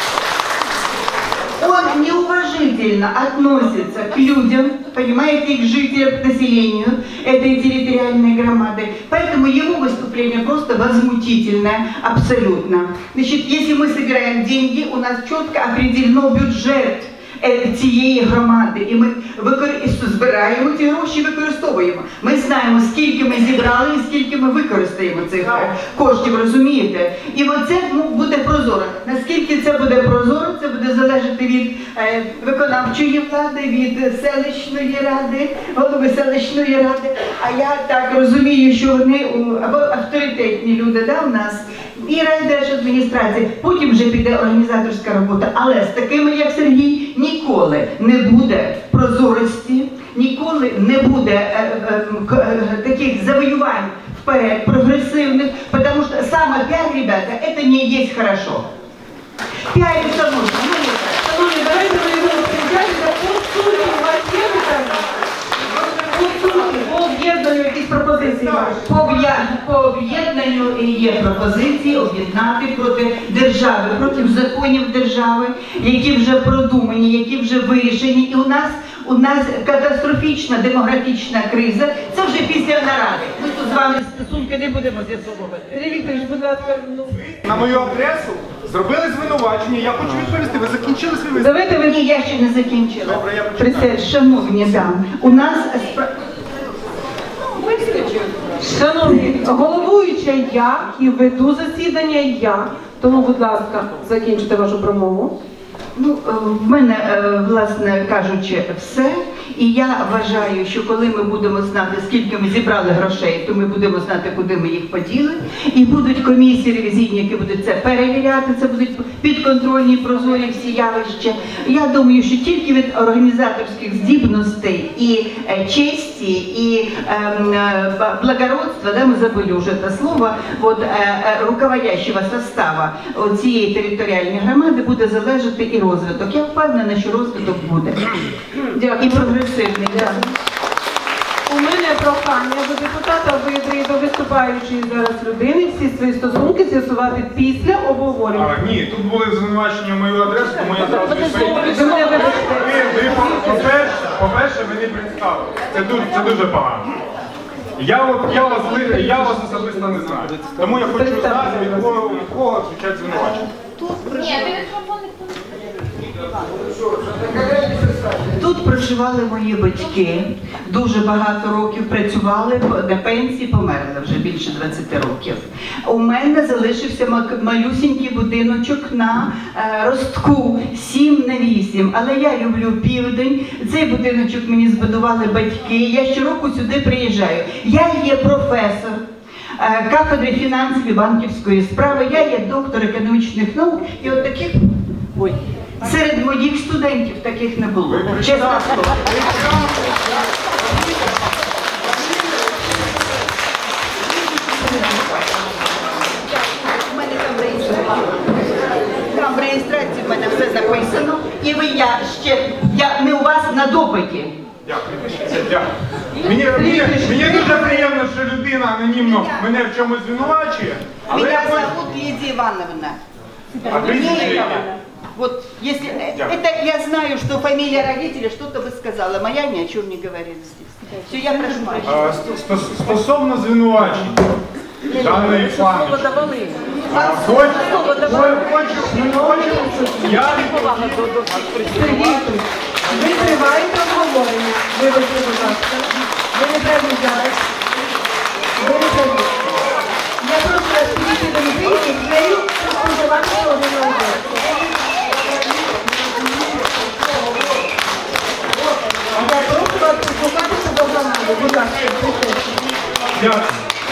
Он неуважительно относится к людям, понимаете, к жителям, к населению этой территориальной громады. Поэтому его выступление просто возмутительное, абсолютно. Значит, если мы собираем деньги, у нас четко определено бюджет цієї громади, і ми викор- збираємо ці гроші, і використовуємо. Ми знаємо, скільки ми зібрали і скільки ми використаємо цих е, коштів, розумієте? І оце ну, буде прозоро. Наскільки це буде прозоро, це буде залежати від е, виконавчої влади, від селищної ради, голови селищної ради. А я так розумію, що вони або авторитетні люди да, у нас. І райдержадміністрація, потім вже піде організаторська робота. Але з такими, як Сергій, ніколи не буде прозорості, ніколи не буде е, е, е, таких завоювань вперед, прогресивних, тому що саме 5, ребята, це не є хорошо. Пиариться нужно, ну не так. Шановні, давайте ми його розподіляємо по суті. У вас є питання? По суті, по об'єднанню якісь пропозиції. По об'єднанню є пропозиції об'єднати проти держави, проти законів держави, які вже продумані, які вже вирішені. І у нас у нас катастрофічна демографічна криза. Це вже після наради. Ми тут з вами стосунки не будемо з'ясовувати. Будь ласка, ну. На мою адресу зробили звинувачення. Я хочу відповісти. Ви закінчили свій виступ? Давайте ви Ні, я ще не закінчила. Добре, я. Присядь, шановні дам. У нас спра- Шановні, головуюча я і веду засідання я. Тому, будь ласка, закінчите вашу промову. Ну, е, в мене, е, власне кажучи, все. І я вважаю, що коли ми будемо знати, скільки ми зібрали грошей, то ми будемо знати, куди ми їх поділи. І будуть комісії ревізійні, які будуть це перевіряти, це будуть підконтрольні прозорі всі явища. Я думаю, що тільки від організаторських здібностей і е, честі, і ем, е, благородства, да, ми забули вже це слово, от, е, руководящого состава цієї територіальної громади буде залежати і розвиток. Я впевнена, що розвиток буде. Прогресивний. да. У мене прохання до депутата обидві до виступаючої зараз людини всі свої стосунки з'ясувати після обговорення. А, ні, тут були звинувачення в мою адресу, тому я зразу відповідаю. По-перше, по-перше, ви представили. Це дуже, це дуже погано. Я, от, я, вас, ли- я вас особисто не знаю. Тому я хочу знати, від кого, від кого звучать звинувачення. Ні, ти мікрофон ніхто Тут проживали мої батьки, дуже багато років працювали на пенсії, померли вже більше 20 років. У мене залишився малюсінький будиночок на е, ростку 7 на 8. Але я люблю південь. Цей будиночок мені збудували батьки. Я щороку сюди приїжджаю. Я є професор. е, Кафедри фінансів і банківської справи, я є доктор економічних наук, і от таких ой, серед моїх студентів таких не було. Чесно слово. У мене там реєстрація. Там в реєстрації в мене все записано. І ви я ще я не у вас на допиті. Дякую. Дякую. Мені, мені, мені дуже приємно, що людина анонімно мене в чомусь звинувачує, але Меня я зовут Лидия Ивановна. А прізвище яке? Вот если да. это я знаю, что фамилия родителя что-то бы сказала, моя ни о чем не говорит здесь. Да. Все, я прошу прощения. Стосовно звинувачень даної пам'яті. Хоч, хоч, не хочу, я... Ви триваєте обговорення. Вибачте, будь ласка. Ви не треба. Ви не треба. Я просто співати до людей, і нею споживати одного. Дякую.